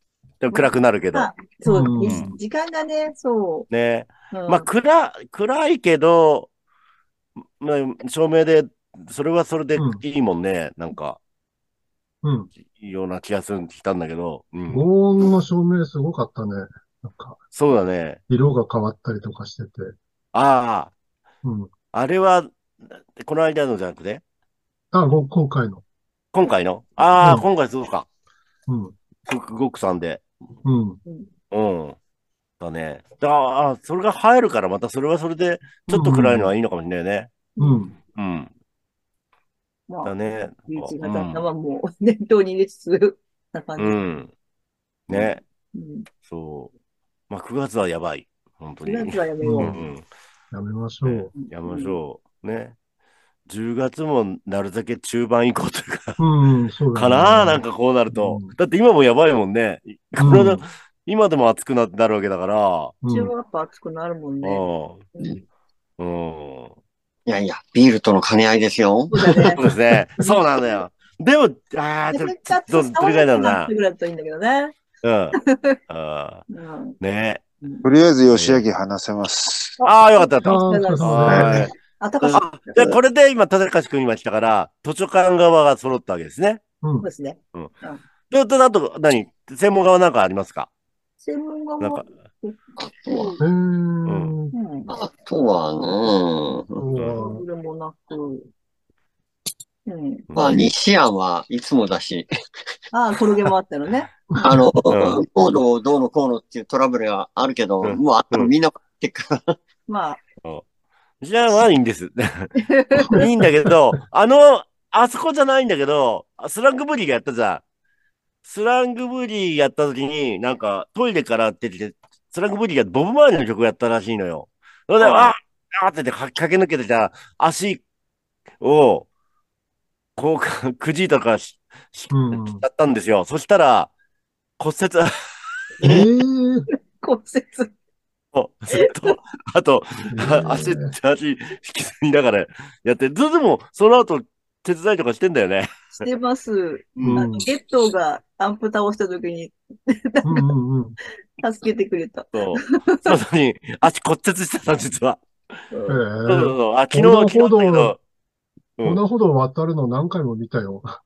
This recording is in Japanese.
でも暗くなるけど。まあそううんい時間がね、そね。う。うんまあ、暗、暗いけど、まあ、照明で、それはそれでいいもんね。なんか、うん。いいような気がする、したんだけど。うん。防音の照明すごかったね。なんか、そうだね。色が変わったりとかしてて。あうん。あ、あれは、この間のじゃなくてあ、ご今回の。今回のああ、うん今回そうか。うん。ごくごくさんで。うん。うん。だね。だああ、それが入るから、またそれはそれで、ちょっと暗いのはいいのかもしれないね。うん。うん。まだあ、ね。 11月うん頭もう念頭に入れつつ、な感じう。ん。ね、うんそう。まあ、9月はやばい。本当に。 9月はやめうよんうん。やめましょう。う。やめましょう。ね。10月もなるだけ中盤以降というか、うん、そうだかね。ななんかこうなるとうん。だって今もやばいもんね。こうのん間今でも暑くななるわけだから。う。うん中はやっぱ暑くなるもんうね。ん。うん。いやいや、ビールとの兼ね合いですよ。そうだねそう。ですね。そうなんだよ。でも、ああ、ちでそょれちょっと、どれぐらいだろうなぐらいだといいんだけどね。うん。ああうんねうんとりあえず、吉明話せます。ああ、よかったよあかっあ、お疲れ様です。た。あは。はいあたかしさんあじゃあこれで今、立川君今来たから、図書館側が揃ったわけですね。そうですね。ちょっと、あと、何専門側なんかありますか専門がなんもか、あとは、い。えー、うん。あとはね、うわそれもなく、うん。まあ、西山はいつもだし、ああ、転げ回ったの ね。あの、んコードをどうのこうのっていうトラブルがあるけど、うんもうあったのみんな分かってっから、まあ、じゃあ、いいんです。 いいんだけど、あの、あそこじゃないんだけど、スラングブリーがやったじゃん。スラングブリーやった時に、なんかトイレから出てきて、スラングブリーがボブ・マーリーの曲やったらしいのよ。それで、はいああってか駆け抜けてた足を、こうか、くじいたからし、しうんやったんですよ。そしたら、骨折、えー、骨折。ずっと、あと、足、足、引きずりながらやって、ずでも、その後、手伝いとかしてんだよね。してます。うんあのゲットーがアンプ倒した時にうんうんうん。助けてくれた。そう。その時に、足骨折してたの、実は。えそうそうー、そう。あ、昨日、横昨日だ断歩道けど、うんこんなほど渡るの何回も見たよ